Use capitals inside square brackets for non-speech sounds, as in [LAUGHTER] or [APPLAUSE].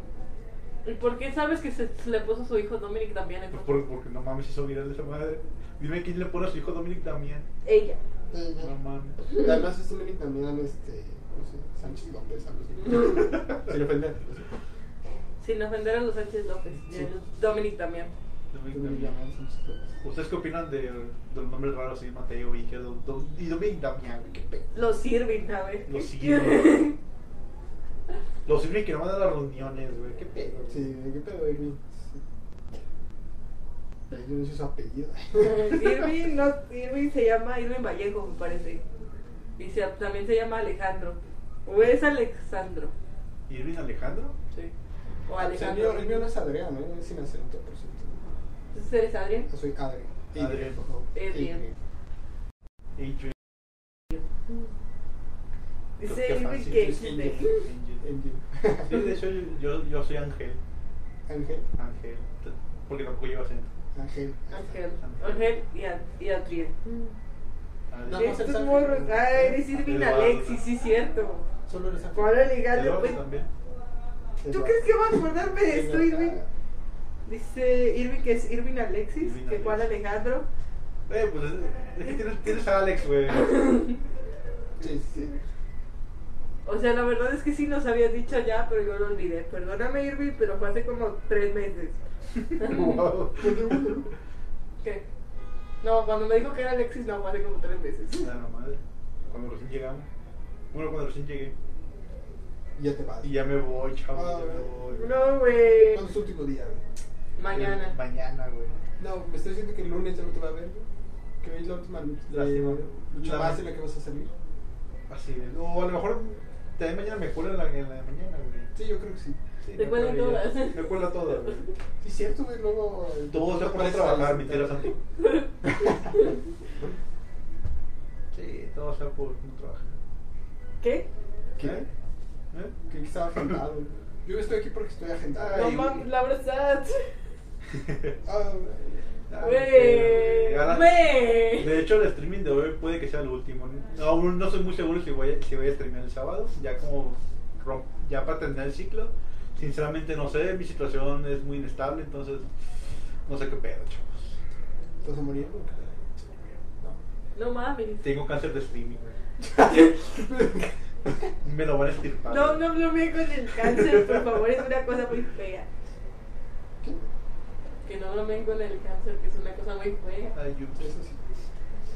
¿Y por qué sabes que se, se le puso a su hijo Dominic Damián? Pues entonces? por- porque no mames hizo viral esa madre. Dime quién le pone a su hijo Dominic Damián. Ella. No mames. Y Además, es Dominic también, este, no sé, Sánchez López, algo así. Sin ofender. pues, Sin ofender a los Sánchez López. Sí. Dominic Damián. Dominic me Damián. llaman Sánchez López. ¿Ustedes qué opinan de, de los nombres raros así, Mateo, Ike, Do- Do- y Dominic Damián? güey? ¿Qué pedo? Los sirven, a ver. Los [LAUGHS] sirven. Los sirven que no van a las reuniones, güey. ¿Qué pedo? güey? Sí, ¿qué pedo, Irving? Sí. Yo no sé su apellido. Irving, no, Irving se llama Irving Vallejo, me parece. Y se- también se llama Alejandro. O es Alexandro. ¿Irving Alejandro? Sí. O Ah, pues El mío, Alejandro. el mío no es Adrián, ¿eh? es sin acento, por cierto. Entonces eres Adrián. Yo soy Adrián. Adrián. por favor. Adrián. Adrian. Dice Qué Irving fácil, que sí, existe. sí, Angel. Adrián. Sí, de hecho, yo, yo soy Ángel. [LAUGHS] Ángel. Ángel. t- Porque tampoco llevo acento. Ángel. Ángel. Ángel y, Ad- y Adrián. Ah, No, Que pues, Estos el morros. Sanfi. Ay, eres Irving Eduardo. Alexis, sí, cierto. Solo eres Sanfi. Pablo Ligal, Eduardo pues, también. ¿Tú crees que vas a acordarme de esto, Irving? Dice Irving que es Irving Alexis, Irving que Juan Alexis. Alejandro. Eh, pues es- es que tienes, tienes a Alex, [LAUGHS] güey. Sí, sí. O sea, la verdad es que sí nos habías dicho ya, pero yo lo olvidé. Perdóname, Irving, pero fue hace como tres meses. [LAUGHS] Wow. ¿Qué? No, cuando me dijo que era Alexis, no, fue hace como tres meses. Ah, no, madre. Cuando recién llegamos. Bueno, cuando recién llegué. Ya te vas. Y ya me voy, chavos. Ah, ya me güey. voy. No, güey. ¿Cuándo es tu último día, güey? Mañana. Mañana, güey. No, me estás diciendo que el lunes ya no te va a ver, güey. Que hoy es la última lucha, Lástima. lucha La- más en la que vas a salir. Así es. O a lo mejor también mañana me cura en la, en la de mañana, güey. Sí, yo creo que sí. Sí, Te me cuelgan cuela ya. todas. Me cuela todas, güey. Sí, es cierto, güey, luego... eh, Todo se pone a no apareces trabajar, al- mi tía Santi. [LAUGHS] Sí, todo sea por no trabajar. ¿Qué? ¿Qué? ¿Eh? ¿Eh? Que estaba agendado. güey. Yo estoy aquí porque estoy agendado. No Ay, mames, güey. Laura Sat. Ah, ¿Eh? Ah, Güey. sí, ahora- Güey. De hecho, el streaming de hoy puede que sea el último. ¿no? Aún no soy muy seguro si voy a, si voy a streamear el sábado, ya como rom- ya para terminar el ciclo. Sinceramente no sé, mi situación es muy inestable, entonces no sé qué pedo, chavos. ¿Estás a morir? güey? No mames. Tengo cáncer de streaming. Me lo van a estirpar. No, no bromeé con el cáncer, por favor, es una cosa muy fea. ¿Qué? Que no bromeen con el cáncer, que es una cosa muy fea. Ay, yo- Eso sí.